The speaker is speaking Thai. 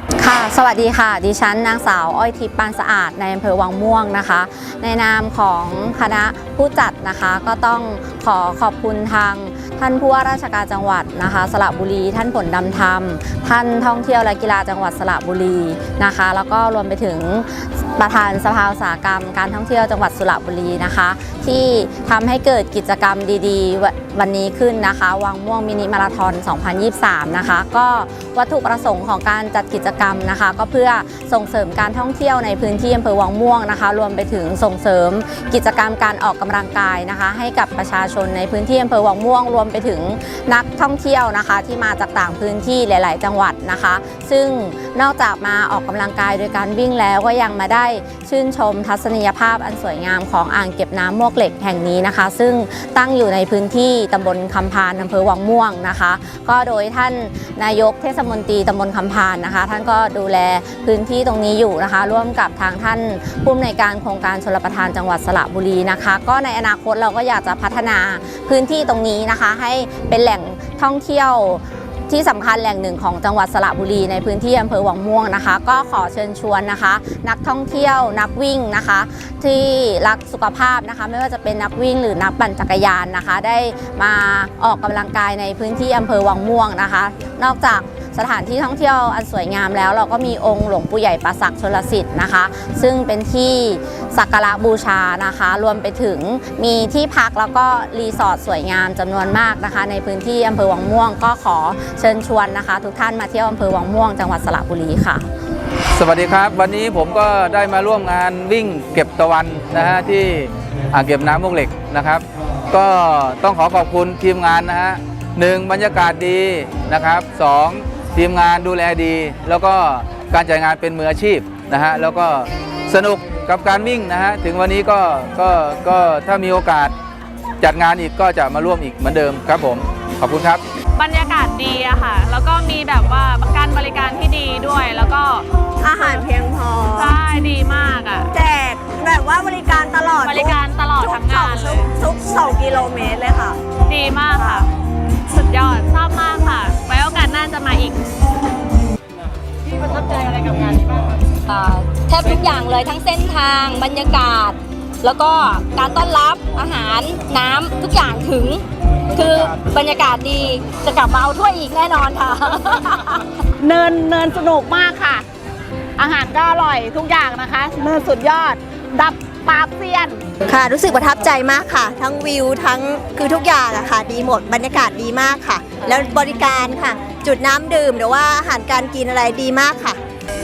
ค่ะ สวัสดีค่ะ ดิฉันนางสาวอ้อยทิพย์ปานสะอาดในอำเภอวังม่วงนะคะ ในนามของคณะผู้จัดนะคะ ก็ต้องขอขอบคุณทาง ท่านผู้ว่าราชการจังหวัดนะคะ สระบุรี ท่านผลดำธรรม ท่านท่องเที่ยวและกีฬาจังหวัดสระบุรีนะคะ แล้วก็รวมไปถึงประธานสภาอุตสาหกรรม การท่องเที่ยวจังหวัดสระบุรีนะคะ ที่ทำให้เกิดกิจกรรมดีๆ วันนี้ขึ้นนะคะ วังม่วงมินิมาราธอน 2023 นะคะ ก็วัตถุประสงค์ของการจัดกิจกรรมนะคะ ก็เพื่อส่งเสริมการท่องเที่ยวในพื้นที่อำเภอวังม่วงนะคะ รวมไปถึงส่งเสริมกิจกรรมการออกกำลังกายนะคะ ให้กับประชาชนในพื้นที่อำเภอวังม่วงรวมไปถึงนักท่องเที่ยวนะคะ ที่มาจากต่างพื้นที่หลาย ๆ จังหวัดนะคะ ซึ่งนอกจากมาออกกำลังกายโดยการวิ่งแล้วก็ยังมาได้ชื่นชมทัศนียภาพอันสวยงามของอ่างเก็บน้ำมวกเหล็กแห่งนี้นะคะ ซึ่งตั้งอยู่ในพื้นที่ตำบลคำพานอำเภอวังม่วงนะคะ ก็โดยท่านนายกเทศมนตรีตำบลคำพานนะคะ ท่านก็ดูแลพื้นที่ตรงนี้อยู่นะคะ ร่วมกับทางท่านผู้อำนวยการโครงการชลประทานจังหวัดสระบุรีนะคะ ก็ในอนาคตเราก็อยากจะพัฒนาพื้นที่ตรงนี้นะคะให้เป็นแหล่งท่องเที่ยวที่สำคัญแหล่งหนึ่งของจังหวัดสระบุรีในพื้นที่อำเภอวังม่วงนะคะ ก็ขอเชิญชวนนะคะ นักท่องเที่ยวนักวิ่งนะคะ ที่รักสุขภาพนะคะ ไม่ว่าจะเป็นนักวิ่งหรือนักปั่นจักรยานนะคะ ได้มาออกกำลังกายในพื้นที่อำเภอวังม่วงนะคะ นอกจาก สถานที่ท่องเที่ยวอันสวยงามแล้ว เราก็มีองค์หลวงปู่ใหญ่ปราสักชลสิทธิ์นะคะ ซึ่งเป็นที่สักการะบูชานะคะ รวมไปถึงมีที่พักแล้วก็รีสอร์ทสวยงามจำนวนมากนะคะ ในพื้นที่อำเภอวังม่วงก็ขอเชิญชวนนะคะ ทุกท่านมาเที่ยวอำเภอวังม่วงจังหวัดสระบุรีค่ะ สวัสดีครับ วันนี้ผมก็ได้มาร่วมงานวิ่งเก็บตะวันนะฮะที่อ่างเก็บน้ำมวกเหล็กนะครับ ก็ต้องขอขอบคุณทีมงานนะฮะหนึ่งบรรยากาศดีนะครับสอง ทีมงานดูแลดี แล้วก็การจัดงานเป็นมืออาชีพนะฮะแล้วก็สนุกกับการวิ่งนะฮะถึงวันนี้ก็ก็ก็ถ้ามีโอกาสจัดงานอีกก็จะมาร่วมอีกเหมือนเดิมครับผม ขอบคุณครับ บรรยากาศดีอะค่ะ แล้วก็มีแบบว่าการบริการที่ดีด้วย แล้วก็อาหารเพียงพอ ใช่ดีมากอะแจกแบบว่าบริการตลอดบริการตลอดทุกทั้งงานเลย ทุกสองกิโลเมตรเลยค่ะ ดีมาก อ่าแทบทุกอย่างเลยทั้งเส้นทางบรรยากาศ แล้วก็การต้อนรับอาหารน้ำทุกอย่างถึง คือบรรยากาศดีจะกลับมาเอาถ้วยอีกแน่นอนค่ะ เนินเนินสนุกมากค่ะ อาหารก็อร่อยทุกอย่างนะคะ เนินสุดยอด ดับปราบเซียน ค่ะรู้สึกประทับใจมากค่ะ ทั้งวิวทั้งคือทุกอย่างอะค่ะ ดีหมดบรรยากาศดีมากค่ะ แล้วบริการค่ะ จุดน้ำดื่มหรือว่าอาหารการกินอะไรดีมากค่ะ